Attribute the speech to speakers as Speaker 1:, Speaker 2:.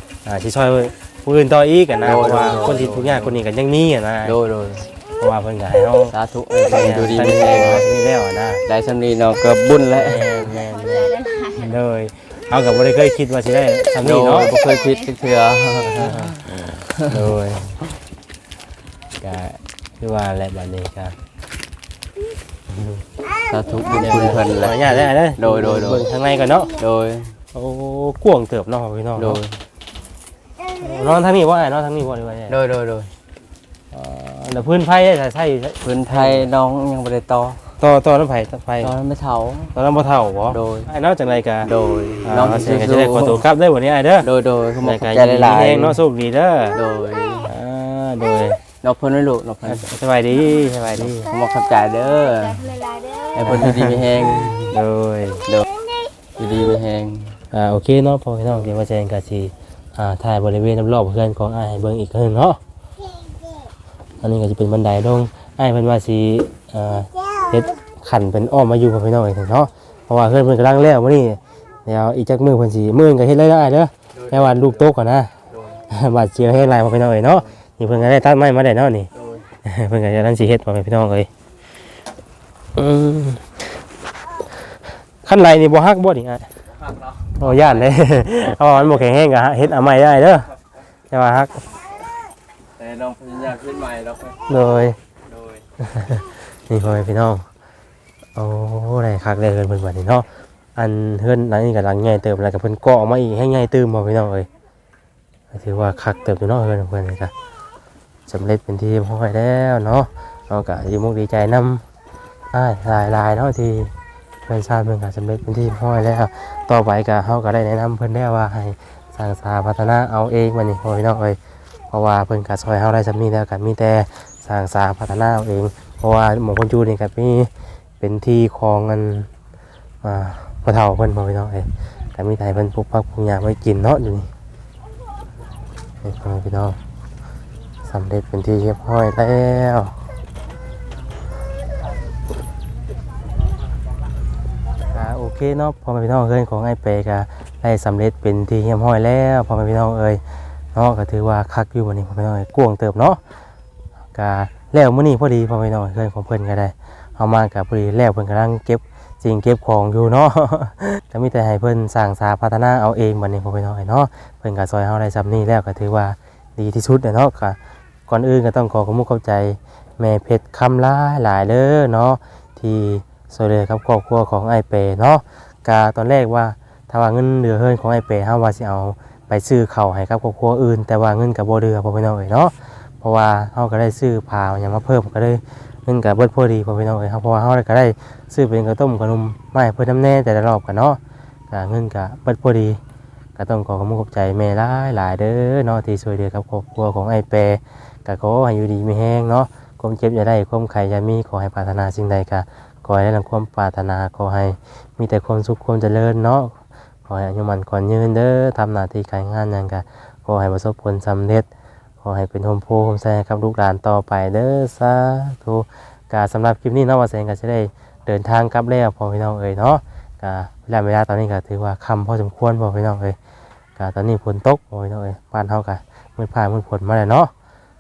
Speaker 1: อ่าสิช่วยผู้อื่นต่ออีกกันนะ
Speaker 2: โด
Speaker 1: เพ
Speaker 2: ย
Speaker 1: ราะว่า
Speaker 2: โดย
Speaker 1: คนที่ทุกอย่างคนนี้กันยังมีอะนะ
Speaker 2: โดยโดย
Speaker 1: เพราะว่าเพิ่นก็ให้เฮา
Speaker 2: สาธุเอ้ยดูดี
Speaker 1: ท่าน
Speaker 2: มีแฮง
Speaker 1: นี่แล้วอะนะ
Speaker 2: ได้สำนีเนาะก็บุญแล้ว
Speaker 1: แม่นแม่นแม่นเลยเอากับบ่ได้เคยคิดว่าสิได้ทำ
Speaker 2: โด
Speaker 1: นี่
Speaker 2: ย
Speaker 1: เนาะ
Speaker 2: บ่เคยคิดจักเทื่อ
Speaker 1: เลยก็คือว่าแหละบัดนี้ก็
Speaker 2: สาธุบุญคุณเพิ่น
Speaker 1: ข
Speaker 2: แห
Speaker 1: อ
Speaker 2: ละ
Speaker 1: อนุญาตได้เด้อ
Speaker 2: โดยโดยโดย
Speaker 1: เบิ่งข้างในก่อนเนาะ
Speaker 2: โดย
Speaker 1: โอ้กว้างเติบเนาะพี่น้อง
Speaker 2: โด
Speaker 1: เนาะ
Speaker 2: ย
Speaker 1: นอนทางนี้บ่อ้ายนอนทางนี้บ่ได้ว่าไง
Speaker 2: โดยโดยโดย
Speaker 1: เอ่อแล้วพื้นไผใช้ใช้
Speaker 2: พื้นไทยน้องยังบ่ได้ต่อ
Speaker 1: ต่อต่อน้ำไผไผ
Speaker 2: ตอนนั้นไม่เฒ่า
Speaker 1: ตอนนั้นบ่เท่าบ่
Speaker 2: โดย
Speaker 1: ไอ้นอกจากไรกะ
Speaker 2: โดย
Speaker 1: น้
Speaker 2: น้
Speaker 1: อ
Speaker 2: องง
Speaker 1: เสีย
Speaker 2: สิ
Speaker 1: ก็จะได้ขอตัวกลับได้วันนี้ไอ้เด้อ
Speaker 2: โดยโดยเขาบอก
Speaker 1: แต่
Speaker 2: ขอบ
Speaker 1: ก็
Speaker 2: ใจ
Speaker 1: ยิน
Speaker 2: ห
Speaker 1: ดี
Speaker 2: ลาย
Speaker 1: แฮงเนาะโชคดีเด้อ
Speaker 2: ๆโดย
Speaker 1: อ่าโดย
Speaker 2: นอกเพิ่นไว้ลูกนอกเพิ่น
Speaker 1: สบายดีสบายดี
Speaker 2: เขาบอกขอบใจเด้อ
Speaker 3: เลยลายเด้อ
Speaker 2: ให้เพิ่นอยู่ดีมีแฮง
Speaker 1: โดย
Speaker 2: อยู่ดีมีแฮง
Speaker 1: อ่าโอเคเนาะพอพี่น้องเดี๋ยวมาจ้งกะสิอ่าถ่ายบริเวณรอบๆเพื่อนของไอ้ายเบิ่งอีกครั้งเนาะอันนี้ก็จะเป็นบันไดลงไอ้ายเพิ่นว่าสิอ่าเฮ็ดขันเป็นอ้อมมาอยู่กับพี่น้องเอีกเนาะเพราะว่าเพื่อนเพิ่นกำลังแล้วมื้อนี้เดี๋ยวอีกจักมือเพิ่นสิมื้อนึงก็เฮ็ดเลยได้เด้อแค่ว่าลูกโตก่อนนะบาดเจ็บให้หลายมาพี่น้องเอ้ยเนาะนี่เพิ่นก็ได้ตัดไม้มาได้เนาะนี่เพิ่นก็จะนั่นสิเฮ็ดมาให้พี่น้องเอ้ยอืมขั้นไรนี่บ่ฮักบ่นี่อะ โอ้ย่านเลยเอาว่ามันบ่แข็งแรงก็เฮ็ดเอาใหม่ได้เด้อแต่ว่าฮัก
Speaker 2: แต่น้องเพิ่นอยากขึ้นใหม่แล้ว
Speaker 1: โดย
Speaker 2: โดย
Speaker 1: นี่พ่อแม่พี่น้องโอ้ได้คักได้เฮือนเพิ่นบัดนี้เนาะ อันเฮือนหลังนี้ก็หลังใหญ่เติบแล้วก็เพิ่นก่อออกมาอีกให้ใหญ่เติมบ่พี่น้องเอ้ยก็ถือว่าคักเติบอยู่เนาะเฮือนของเพิ่นนี่ก็สำเร็จเป็นที่เรียบร้อยแล้วเนาะเราก็ดีมุกดีใจนำอ้ายหลายๆเนาะที่ เพิ่นทราบเพิ่นก็สำเร็จเป็นที่เรียบร้อยแล้ว ต่อไปก็เฮาก็ได้แนะนำเพิ่นแล้วว่าให้สร้างสาพัฒนาเอาเองบัดนี้พ่อพี่น้องเอ้ยเพราะว่าเพิ่นก็ซอยเฮาได้สำนี้แล้วก็มีแต่สร้างสาพัฒนาเอาเอง เพราะว่าหมองคนจูนี่ก็มีเป็นที่ของอันอ่าพ่อเฒ่าเพิ่นพ่อพี่น้องเอ้ยก็มีแต่ให้เพิ่นปลูกผักปลูกหญ้าไว้กินเนาะอยู่นี่นี่พ่อพี่น้องสำเร็จเป็นที่เรียบร้อยแล้วอ่าโอ เคเนาะพ่อแม่พี่น้องเอ้ยของไอ้เปก็ได้สำเร็จเป็นที่เรียบร้อยแล้วพ่อแม่พี่น้องเอ้ยเนาะก็ถือว่าคักอยู่วันนี้พ่อแม่พี่น้องเอ้ยกวงเติบเนาะกะแล้วมื้อนี้พอดีพ่อไปหน่อยเพื่อนของเพิ่นก็ได้เอามากับพอดีแล้วเพิ่นกำลังเก็บสิ่งเก็บของอยู่เนาะก็มีแต่ให้เพิ่นสร้างสาพัฒนาเอาเองบัดนี้พ่อไปหน่อยเนาะเพิ่นก็ซอยเฮาได้ซำนี้แล้วก็ถือว่าดีที่สุดเนาะก็ก่อนอื่นก็ต้องขอขอบคุณเข้าใจแม่เพชรคำหลายหลายเด้อเนาะที่ ช่วยเหลือครับครอบครัวของไอเปเนาะกะตอนแรกว่าถ้าว่าเงินเหลือเฮินของไอเปเฮาว่าสิเอาไปซื้อเข้าให้กับครอบครัวอื่น แต่ว่าเงินก็บ่เหลือพอไปหน่อยเนาะเพราะว่าเฮาก็ได้ซื้อผ้าอย่างมาเพิ่มก็ได้เงินกับเบิดพอดีพอพี่น้องเอ้ยครับเพราะว่าเฮาก็ได้ซื้อเป็นกระต้มขนมไม้เพิ่นน้ำแน่แต่ละรอบกันเนาะก็เงินก็เบิดพอดีก็ต้องขอขอบคุณขอบใจแม่หลายหลายเด้อเนาะที่ช่วยเหลือกับครอบครัวของไอ้แปก็ขอให้อยู่ดีมีแห้งเนาะความเจ็บอย่าได้ความไข่อย่ามีขอให้ปรารถนาสิ่งใดก็ ขอให้ได้ดังความปรารถนาขอให้มีแต่ความสุขความเจริญเนาะขอให้อายุมันก่อนยืนเด้อทำหน้าที่การงานยังก็ขอให้ประสบผลสำเร็จ ขอให้เป็นโฮมโพโฮมแซกับลูกหลานต่อไปเด้อสาธุกาสำหรับคลิปนี้เนาะว่าแซงก็จะได้เดินทางกลับแล้วพอพี่น้องเอ่ยเนาะกาเวลาเวลาตอนนี้ก็ถือว่าคำพอสมควรพอพี่น้องเอ่ยกาตอนนี้ฝนตกพอพี่น้องเอ่ยบ้านเฮากะมืดผ่ามืดฝนมาแล้วเนาะ